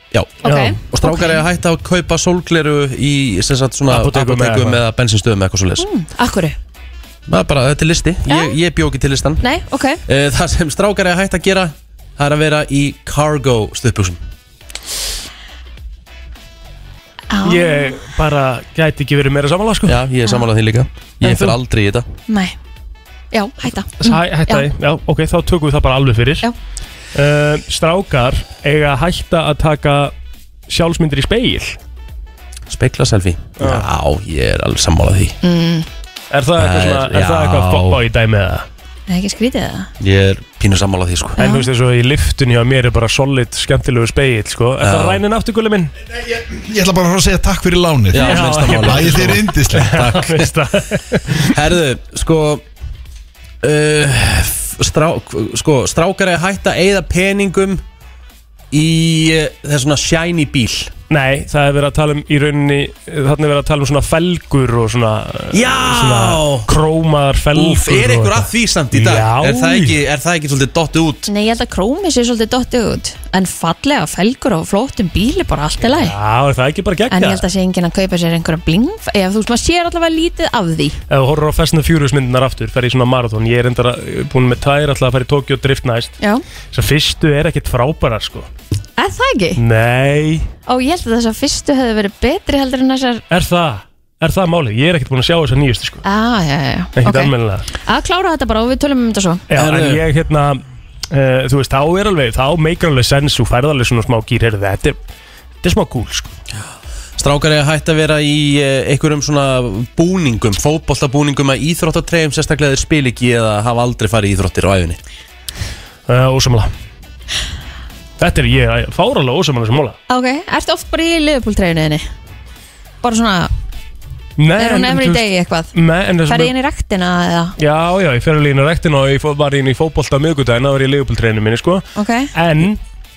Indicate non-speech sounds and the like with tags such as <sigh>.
Já ok Já. Og strákar eiga að hætta að kaupa sólgleru í sem sagt, svona Apótekum eða apotekum eitthvað. eða bensinstöðum eða eitthvað svo Akkurru, Það er bara, þetta er listi, ég, ég bjó ekki til listan nei, ok Eh, Það sem strákar er hægt að gera Það er að vera í cargo stuðbjúsum Á, ég bara gæti ekki verið meira samanlega sko Já, ég er samanlega því líka En Ég þú? fyrir aldrei í þetta Nei, já, hætta Hæ, hætta Mm. Já. því, já, ok, þá tökum við það bara alveg fyrir Já. Eh, Strákar eiga að hætta að taka sjálfsmyndir í speil Spekla selfie Ah. Já, ég er alveg sammála því Er það eitthvað, Það er- svona, er það já. eitthvað foppa í dæmi eða? Það er ekki skrítið það Ég er pínu sammála því sko En þú veist þess að í liftun hjá mér er bara solid, skemmtilegu speil, sko Er það rænin afturgulli minn? Ég ætla bara að fara að segja takk fyrir lánið Já, Já, já ég sammála Æ, þið er indislega Takk Veist það? Herðu, sko uh, strá, Sko, strákar er hægt að eyða peningum Í eh, þessuna shiny bíl <laughs> Nei, það er verið að tala um í rauninni Þannig er verið að tala um svona felgur og svona Já Svona krómaðar felgur Úf, er og ykkur að eitthvað. því samt í dag? Já. Er það ekki, er það ekki svolítið dottið út? Nei, ég held að krómi sé svolítið dottið út En fallega felgur og flottum bíli bara allt í lagi Já, er það ekki bara gegn En ég held að sé enginn að kaupa sér einhverja bling Ef þú veist, maður sér allavega lítið af því Ef þú horfður á Fast and the Furious myndinar aftur, fer í svona marathón Ég er endara búin með tær alltaf að fara í Tokyo Drift næst Já, Svo fyrstu er ekkert frábærar sko er það ekki? Nei Ó, ég held að þessar fyrstu hefðu verið betri heldur en þessar Er það, er það málið? Ég er ekkert búin að sjá þess að nýjustu sko ah, já, já, já, Ekkert ok. okay. almennilega Að klára þetta bara og við tölum um þetta svo Já, Herðu. en ég hérna uh, Þú veist, þá er alveg, þá meikar alveg sens Þú færð alveg svona smá gýr, heyrðu þetta er Þetta er smá cool sko Strákar er hægt að vera í eh, einhverjum svona búningum, fótboltabúningum að íþróttatreyjum sérstaklega þeir spil ekki eða hafa aldrei farið í íþróttir á æfinni. uh, Ósamala Þetta er ég, ég fár alveg ósamala sem móla Ok, ertu oft bara í liðbúltreifinuðinni? Bara svona, Nei, er hún every day eitthvað? Nei, Færði en ég þessum inn í ræktina eða? Já, já, ég fer alveg inn í rektin og ég fór bara inn í fótbolta á miðgudaginn, það var í leifupiltreinu minni, sko. Ok, En,